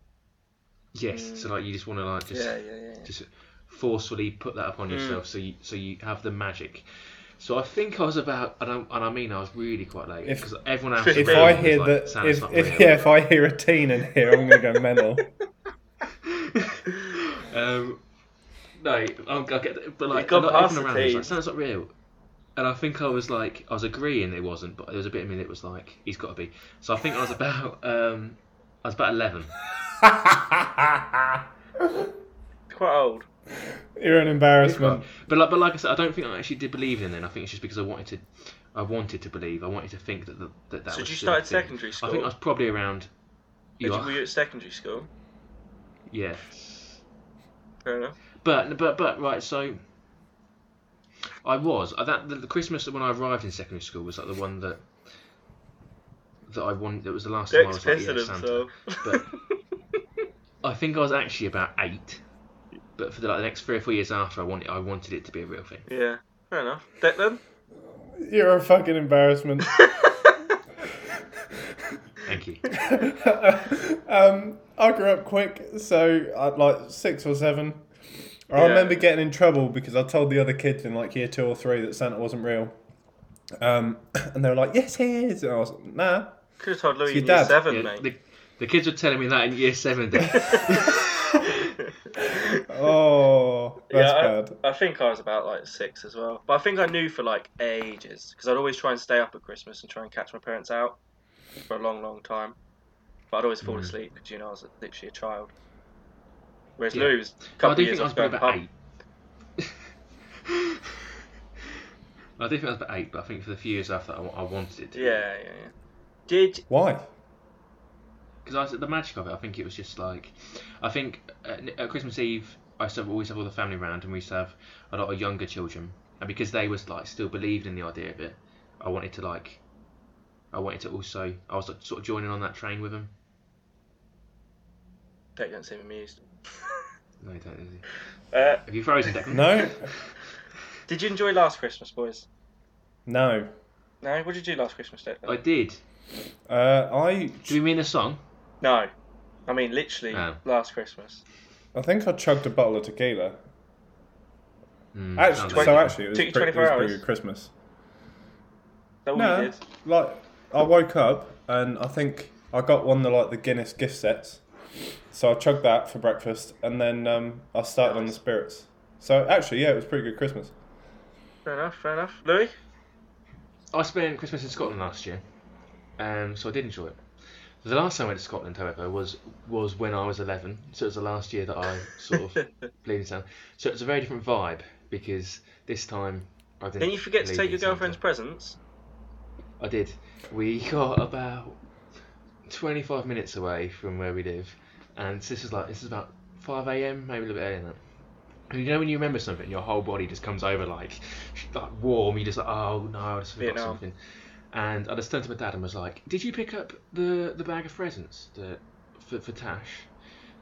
Yes. So like you just want to like just yeah, yeah, yeah. just forcefully put that Hmm. upon yourself, so you so you have the magic. So I think I was about, and I, and I mean I was really quite late If- because everyone else. If Really? I around was hear like, that, "Santa's if, not if real." yeah, if I hear a teen in here, I'm gonna go mental. um, no, I'll, I'll get. But like, gone a lot- past everyone the around was like, teeth. "Sounds not real." And I think I was like, I was agreeing it wasn't, but there was a bit of me that was like, he's got to be. So I think I was about, um, I was about eleven. Quite old. You're an embarrassment. But like, but like I said, I don't think I actually did believe in it. I think it's just because I wanted to, I wanted to believe. I wanted to think that the, that that. So was you still a started thing. secondary I think I school? was probably around. You Did you- are, were you at secondary school? yeah. Fair enough. But but but right, so I was uh, that the, the Christmas when I arrived in secondary school was like the one that that I wanted. That was the last time I Dick's was like, pissing yeah, Santa. himself. But I think I was actually about eight. But for the, like, the next three or four years after, I wanted I wanted it to be a real thing. yeah, fair enough. Declan? You're a fucking embarrassment. Thank you. um, I grew up quick, so I'd like six or seven. I Yeah. remember getting in trouble because I told the other kids in like year two or three that Santa wasn't real. Um, and they were like, "Yes, he is." And I was like, "Nah." Could have told Louis your in year dad. seven, Yeah, mate. the, the kids were telling me that in year seven. Then. Oh, that's yeah, bad. I, I think I was about like six as well, but I think I knew for like ages because I'd always try and stay up at Christmas and try and catch my parents out for a long, long time. But I'd always fall Mm. asleep because you know I was literally a child. Whereas Yeah. Louis was a I couple do of years think I off was probably going pub. about eight. I do think I was about eight, but I think for the few years after that, I, wa- I wanted it. To be. Yeah, yeah, yeah. Did Why? because I said the magic of it. I think it was just like, I think at, at Christmas Eve, I used to have, always have all the family round, and we used to have a lot of younger children, and because they was like still believed in the idea of it, I wanted to like, I wanted to also, I was like, sort of joining on that train with them. Declan don't seem amused? No, you don't. do you? Uh, Have you frozen, Declan? No, did you enjoy last Christmas, boys? no. No. What did you do last Christmas, Declan? I did. Uh, I Do we mean a song? No. I mean, literally Oh. last Christmas. I think I chugged a bottle of tequila. Hmm, sounds Actually, like so it. actually, it was, Took you pre- it 24 was hours? pretty good Christmas. That all No. you did. Like, I woke up and I think I got one of like the Guinness gift sets, so I chugged that for breakfast, and then um, I started on the spirits. So actually, yeah, it was pretty good Christmas. Fair enough. Fair enough. Louis. I spent Christmas in Scotland last year, um, so I did enjoy it. The last time I went to Scotland, however, was was when I was eleven, so it was the last year that I sort of lived in town. So it's a very different vibe because this time I didn't. Didn't you forget to believe take your in Santa. girlfriend's presents? I did. We got about twenty five minutes away from where we live, and this is like this is about five a.m. maybe a little bit earlier than that. And you know when you remember something, your whole body just comes over like, like warm. You're just like, oh no, I just forgot Vietnam. something. And I just turned to my dad and was like, "Did you pick up the the bag of presents that for, for Tash?"